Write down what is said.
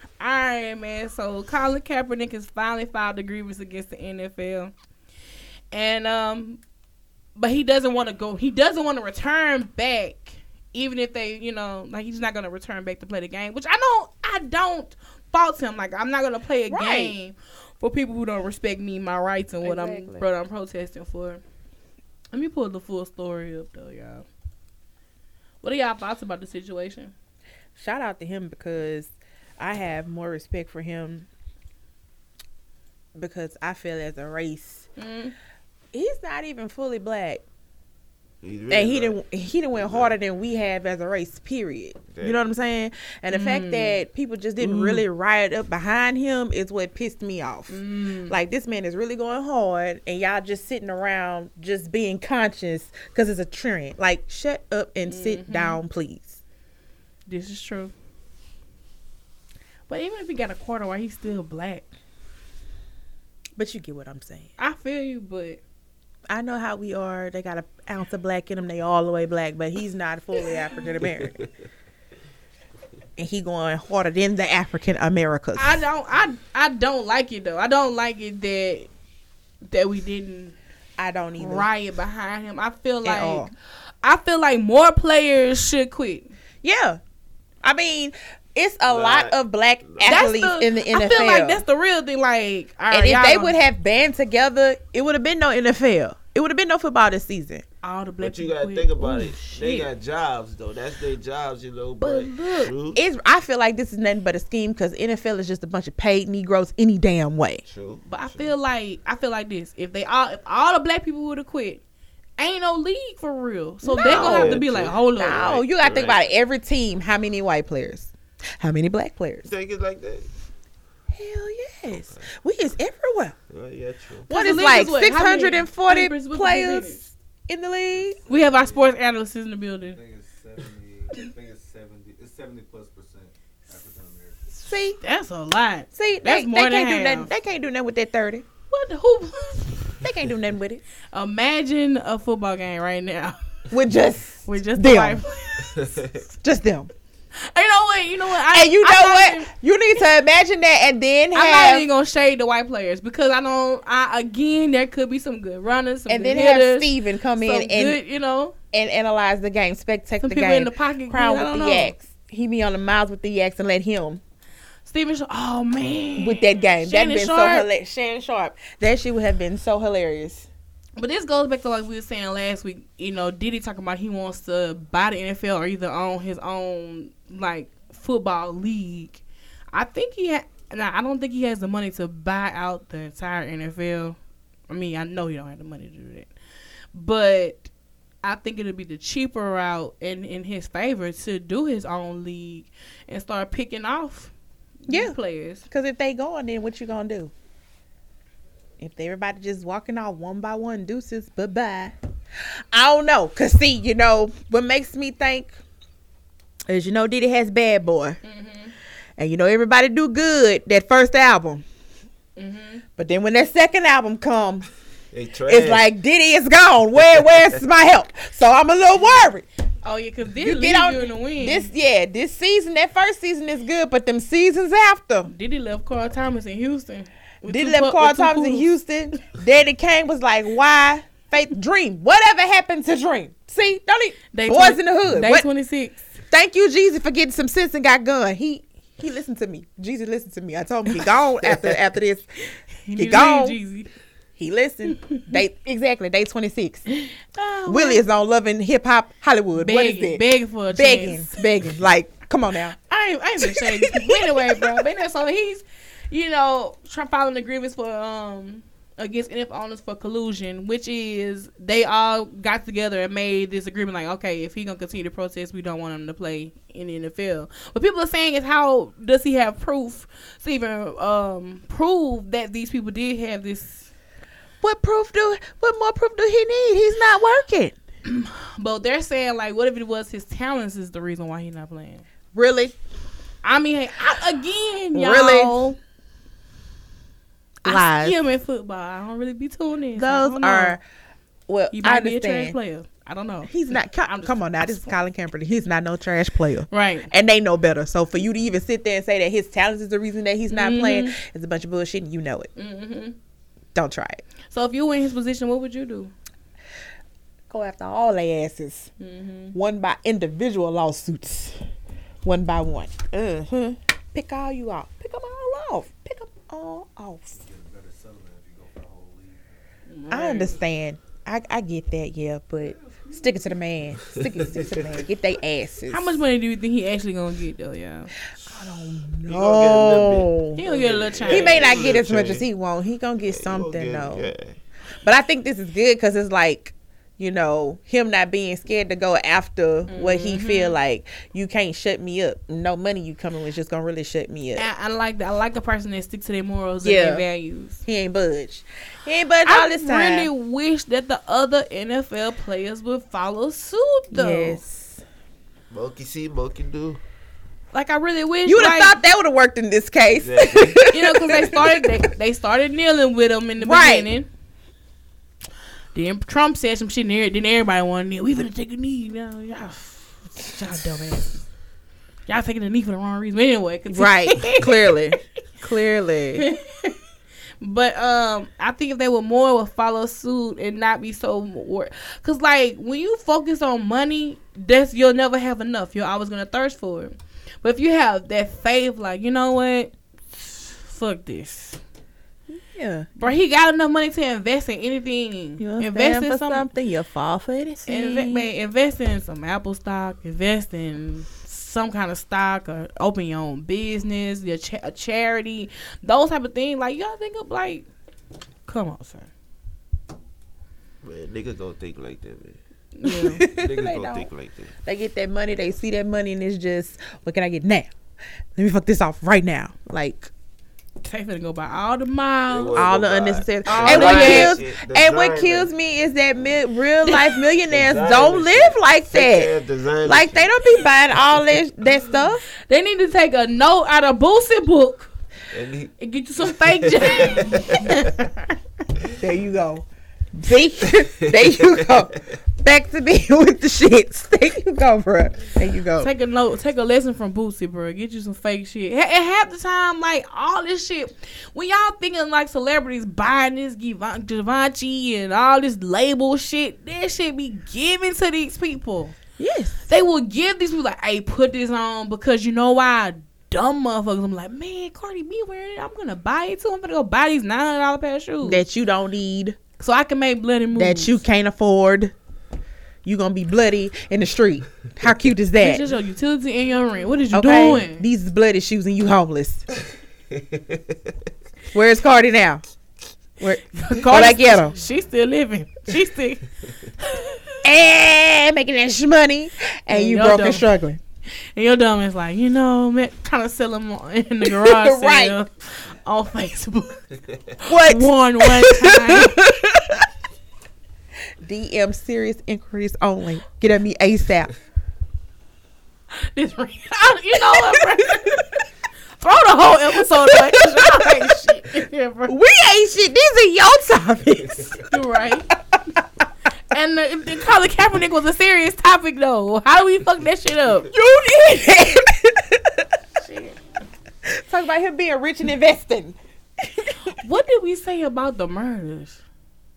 All right, man. So Colin Kaepernick has finally filed a grievance against the NFL, and um, but he doesn't want to go. He doesn't want to return back, even if they, you know, like he's not gonna return back to play the game. Which I don't, I don't fault him. Like I'm not gonna play a Right. game for people who don't respect me, my rights, and what Exactly. I'm, what I'm protesting for. Let me pull the full story up though, y'all. What are y'all thoughts about the situation? Shout out to him because I have more respect for him because I feel as a race. Mm. He's not even fully black, He's really and he right. didn't. He didn't went harder than we have as a race. Period. You know what I'm saying? And the fact Mm. that people just didn't Mm. really riot up behind him is what pissed me off. Mm. Like this man is really going hard, and y'all just sitting around just being conscious because it's a trend. Like shut up and Mm-hmm. sit down, please. This is true. But even if he got a quarter, why he's still black? But you get what I'm saying. I feel you, but I know how we are. They got an ounce of black in him. They all the way black, but he's not fully African American, and he going harder than the African Americas. I don't. I I don't like it though. I don't like it that that we didn't I don't even. riot behind him. I feel At all. like I feel like more players should quit. Yeah, I mean, it's a lot Like- of black That's athletes in the NFL. I feel like that's the real thing. Like, all right, and if y'all they gonna- would have band together, it would have been no NFL. It would have been no football this season. all the black But you people gotta quit. think about Ooh, it. They shit. got jobs though. That's their jobs, you know. But But, look, true, It's, I feel like this is nothing but a scheme because NFL is just a bunch of paid Negroes any damn way. true. But I true. feel like I feel like this. If they all if all the black people would have quit, ain't no league for real. So they're gonna have to be No. like, hold No, up. Right, you got to think about right. it. Every team, how many white players? How many black You players? think it's like that. Hell yes, we is everywhere. Yeah, Oh, yeah, true. What the is league like is what? How six many- hundred and forty how many pers- players in the league? We have our sports analysts in the building. I think it's 70. I think it's 70. It's 70 plus percent African American. See, That's a lot. see, That's they, they more can't than do half. nothing. They can't do nothing with that thirty. What the who? They can't do nothing with it. Imagine a football game right now With just with just Them. the white. just them. You know what? You know what? I, And you I'm know not what? even- you need to imagine that and I'm then not even have gonna shade the white players because I don't. I again, there could be some good runners, some and good then have hitters, Steven come some in and, good, you know, and analyze the game, spectate some the people game, in the pocket. crown kids, I with don't the know. yaks. He be on the miles with the yaks and let him Steven, Sh- oh man, with that game. That'd Shannon been so Sharp. hilarious. Shannon Sharp. That shit would have been so hilarious. But this goes back to like we were saying last week. You know, Diddy talking about he wants to buy the NFL or either own his own like football league. I think he ha- now I don't think he has the money to buy out the entire NFL. I mean, I know he don't have the money to do that, but I think it'll be the cheaper route and in his favor to do his own league and start picking off Yeah. players. Because if they going, then what you gonna do? If everybody just walking out one by one, deuces, bye bye. I don't know. Cause see, you know, what makes me think is you know Diddy has Bad Boy, and you know everybody do good that first album, Mm-hmm. but then when that second album come, They trash. it's like Diddy is gone. Where where's my help? So I'm a little worried. Oh yeah, because this You league get on you in the wind. this yeah this season that first season is good, but them seasons after. Diddy left Carl Thomas in Houston. with Did two left pu- Carl with two Thomas in poodles. Houston. Daddy Kane was like, "Why faith dream? Whatever happened to dream? See, don't he? They boys twen- in the hood. They What- twenty six. Thank you, Jeezy, for getting some sense and got gun. He he listened to me. Jeezy listened to me. I told him get gone after after this. Get gone. Jeezy. He listened. They exactly. They twenty six. Willie is on loving hip hop Hollywood. what is Oh, begging, that? begging for a begging, chance. begging. Like, come on now. I ain't, I ain't been shady. but anyway, bro. But anyway, so he's, you know, trying filing the grievance for um against NFL owners for collusion, which is they all got together and made this agreement. Like, okay, if he gonna continue to protest, we don't want him to play in the NFL. What people are saying is, how does he have proof to even um prove that these people did have this What proof do? What more proof do he need? He's not working. But they're saying like, what if it was his talents is the reason why he's not playing? Really? I mean, I, again, y'all. Really? I Lies. skim in football. I don't really be tuning in. so I Those don't know. are well. oh, He I might be a trash understand. player. I don't know. He's not. Come, come on now. This is Colin Kaepernick. He's not no trash player. Right. And they know better. So for you to even sit there and say that his talent is the reason that he's not playing Mm-hmm. is a bunch of bullshit. And you know it. hmm Don't try it. So if you were in his position, what would you do? Go after all their asses, Mm-hmm. one by individual lawsuits, one by one. Uh-huh. Mm-hmm. Pick all you off. Pick them all off. Pick them all off. Get a better settlement if you go for the whole league. I understand. I, I get that, yeah, but stick it to the man. Stick it, stick it to the man. Get they asses. How much money do you think he actually gonna get though, y'all? You gonna get a little No. He gonna get a little change. He may He's not gonna get get as much paid. as he want. He gonna get bit. You gonna get- something though. yeah. But I think this is good because it's like, you know, him not being scared to go after what he Mm-hmm. feel like you can't shut me up. No money you coming with just gonna really shut me up. I, I like that. I like the person that sticks to their morals Yeah. and their values. He ain't budge. He ain't budge all I this time. really wish that the other NFL players would follow suit though. yes. Monkey see, monkey do. Like I really wish You would have like, thought that would have worked in this case. Exactly. you know, because they started they, they started kneeling with him in the Right. beginning. Then Trump said some shit in there. Then everybody wanted to kneel. We finna take a knee now. Y'all, y'all dumbass. Y'all taking a knee for the wrong reason. But anyway, continue. right. Clearly. Clearly. But um, I think if they were more would follow suit and not be so wor- Cause like when you focus on money, that's you'll never have enough. You're always gonna thirst for it. But if you have that faith, like you know what, fuck this, Yeah. bro. He got enough money to invest in anything. You invest stand in for some, something, you fall for anything. inve- man, invest in some Apple stock. Invest in some kind of stock or open your own business, your cha- a charity, those type of things. Like you gotta think of like, come on, sir. Man, niggas don't think like that, man. Yeah. Niggas They don't, don't. think like that. They get that money, they see that money, and it's just, what can I get now? Let me fuck this off right now. Like They finna go buy all the miles. They all go the buy unnecessary. the and what driving kills, shit, the and what driving. kills me is that mi- real life millionaires Designer don't shit. live like that. Designer Like shit. they don't be buying all that that stuff. They need to take a note out of Boosie book And he- and get you some fake jeans. There you go. See, there you go. Back to me with the shits. There you go, bro. There you go. take a note, take a lesson from Boosie, bro. Get you some fake shit. Ha- And half the time, like all this shit, when y'all thinking like celebrities buying this Givan- Givenchy and all this label shit, that shit be given to these people. Yes. They will give these people like, "Hey, put this on because you know why." Dumb motherfuckers. I'm like, man, Cardi B wearing it. I'm gonna buy it too. I'm gonna go buy these nine hundred dollar pair of shoes. That you don't need. so I can make bloody moves. that you can't afford. You gonna be bloody in the street. How cute is It's that? just your utility and your rent. What is you doing? These is bloody shoes and you homeless. Where's Cardi now? Where Cardi Cardi- I get 'em. She's still living. She's still. Eh, making that sh- money and And you y'all broke and don't. struggling. and your dumb is like, you know, man, kind of sell them in the garage Right. sale on Facebook. What? One one time. DM serious inquiries only. Get at me ASAP. this ring. you know what, bro? Throw the whole episode away. 'cause Y'all ain't shit. Yeah, bro. We ain't shit. These are your topics. You're right. And the, the Colin Kaepernick was a serious topic, though. How do we fuck that shit up? you did it. Talk about him being rich and investing. What did we say about the murders?